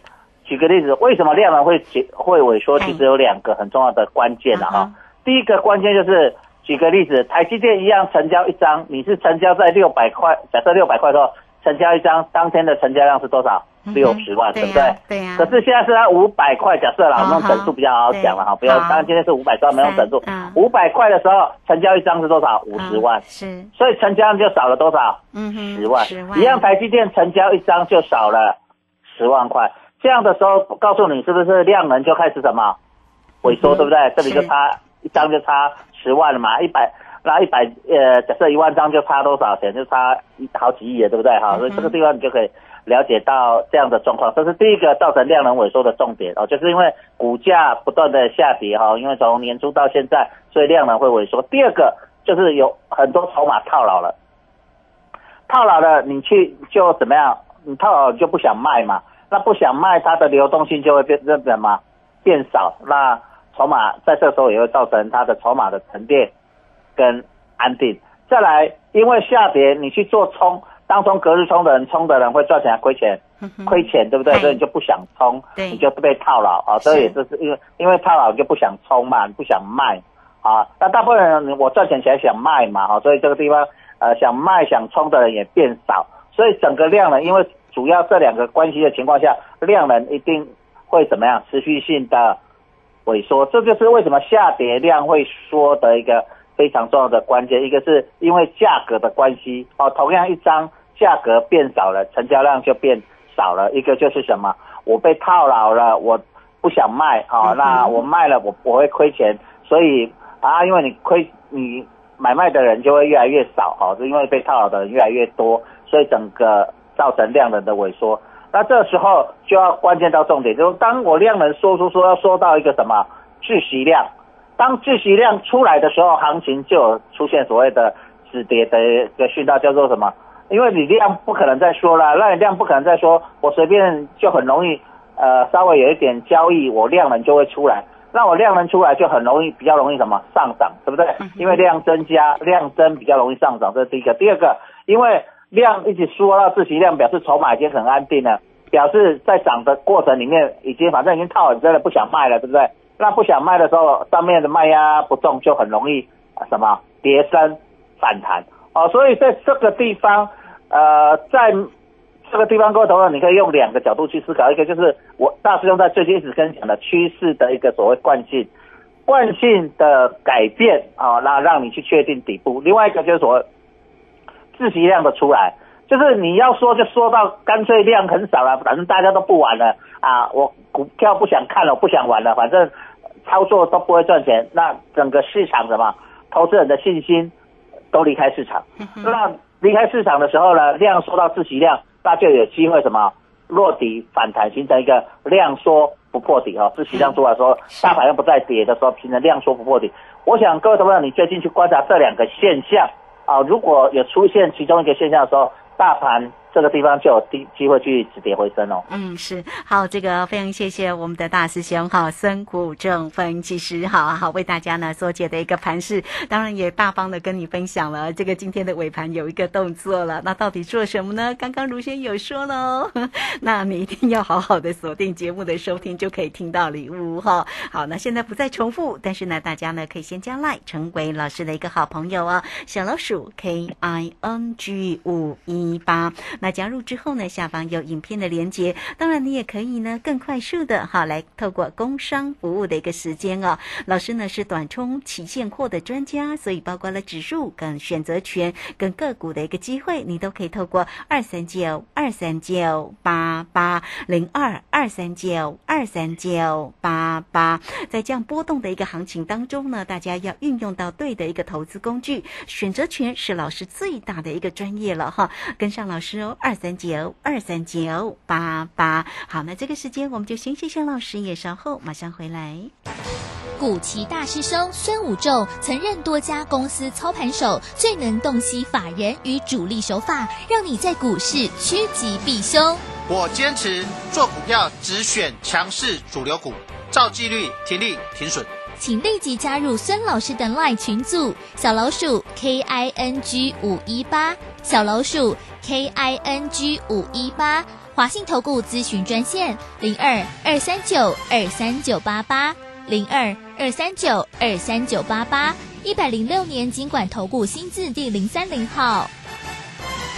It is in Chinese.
举个例子，为什么量能会减会萎缩？哎其实有两个很重要的关键的哈嗯。第一个关键就是，举个例子，台积电一样成交一张，你是成交在六百块，假设六百块的时候成交一张，当天的成交量是多少？六十万，对不对？对呀，可是现在是它五百块，假设啦，我们用整数比较好讲了哈，不要，好当然今天是五百张，没用整数嗯。五百块的时候，成交一张是多少？五十万嗯，是，所以成交量就少了多少？嗯哼，十万。十万，一样，台积电成交一张就少了十万块。这样的时候，告诉你是不是量能就开始什么萎缩，对不对？这里就差一张就差十万了嘛，一百那一百呃，假设一万张就差多少钱？就差一好几亿了，对不对？哈，所以这个地方你就可以了解到这样的状况。这是第一个造成量能萎缩的重点哦，就是因为股价不断的下跌哈，因为从年初到现在，所以量能会萎缩。第二个就是有很多筹码套牢了。套牢了，你去就怎么样？你套牢就不想卖嘛，那不想卖，它的流动性就会变变什么？变少。那筹码在这时候也会造成它的筹码的沉淀跟安定。再来，因为下跌，你去做冲，当冲隔日冲的人，冲的人会赚钱还亏钱？亏钱，对不对？哎所以你就不想冲，你就被套牢啊。是这也就是因为因为套牢你就不想冲嘛，你不想卖啊。那大部分人我赚钱起来想卖嘛，哈，所以这个地方呃想卖想冲的人也变少，所以整个量呢，因为主要这两个关系的情况下，量能一定会怎么样持续性的萎缩，这就是为什么下跌量会缩的一个非常重要的关键。一个是因为价格的关系，哦，同样一张价格变少了，成交量就变少了。一个就是什么，我被套牢了，我不想卖，哦，那我卖了我我会亏钱，所以啊，因为你亏你买卖的人就会越来越少，哦、是因为被套牢的人越来越多，所以整个造成量能的萎缩。那这时候就要关键到重点，就是当我量能缩出说要缩到一个什么窒息量，当窒息量出来的时候，行情就有出现所谓的止跌的一个讯号，叫做什么？因为你量不可能再说了，那你量不可能再说，我随便就很容易，呃，稍微有一点交易，我量能就会出来。那我量能出来就很容易，比较容易什么上涨，对不对？因为量增加，量增比较容易上涨，这是第一个。第二个，因为量一直缩到自习量，表示筹码已经很安定了，表示在涨的过程里面已经反正已经套了，你真的不想卖了，对不对？那不想卖的时候，上面的卖压不动，就很容易、什么跌升反弹哦，所以在这个地方，呃，在这个地方过头呢，你可以用两个角度去思考，一个就是我大师兄在最近一直跟你讲的趋势的一个所谓惯性，惯性的改变啊，那让你去确定底部；另外一个就是所谓自习量的出来，就是你要说就说到干脆量很少了，反正大家都不玩了啊，我股票不想看了，我不想玩了，反正操作都不会赚钱，那整个市场什么投资人的信心都离开市场，那离开市场的时候呢，量缩到自习量。那就有机会什么落底反弹，形成一个量缩不破底哈。自习量出来说，大盘又不再跌的时候，形成量缩不破底。我想各位朋友，你最近去观察这两个现象啊，如果有出现其中一个现象的时候，大盘。这个地方就有机机会去止跌回升哦。嗯，是好，这个非常谢谢我们的大师兄哈，孙谷正分析师哈，好为大家呢所解的一个盘势，当然也大方的跟你分享了这个今天的尾盘有一个动作了，那到底做什么呢？刚刚如轩有说了哦，那你一定要好好的锁定节目的收听，就可以听到礼物哈。好，那现在不再重复，但是呢，大家呢可以先加 line 成为老师的一个好朋友哦，小老鼠 K I N G 五一八。那加入之后呢，下方有影片的连接，当然你也可以呢更快速的哈来透过工商服务的一个时间哦。老师呢是短冲期现货的专家，所以包括了指数跟选择权跟个股的一个机会，你都可以透过二三九二三九八八零二二三九二三九八八，在这样波动的一个行情当中呢，大家要运用到对的一个投资工具，选择权是老师最大的一个专业了哈，跟上老师哦。二三九二三九八八，好，那这个时间我们就先谢谢老师，也稍后马上回来。古奇大师兄孙武仲曾任多家公司操盘手，最能洞悉法人与主力手法，让你在股市趋吉避凶。我坚持做股票只选强势主流股，照纪律停利停损。请立即加入孙老师的 LINE 群组，小老鼠 K I N G 五一八，小老鼠 K I N G 五一八，华信投顾咨询专线零二二三九二三九八八零二二三九二三九八八，一百零六年经管投顾新字第零三零号。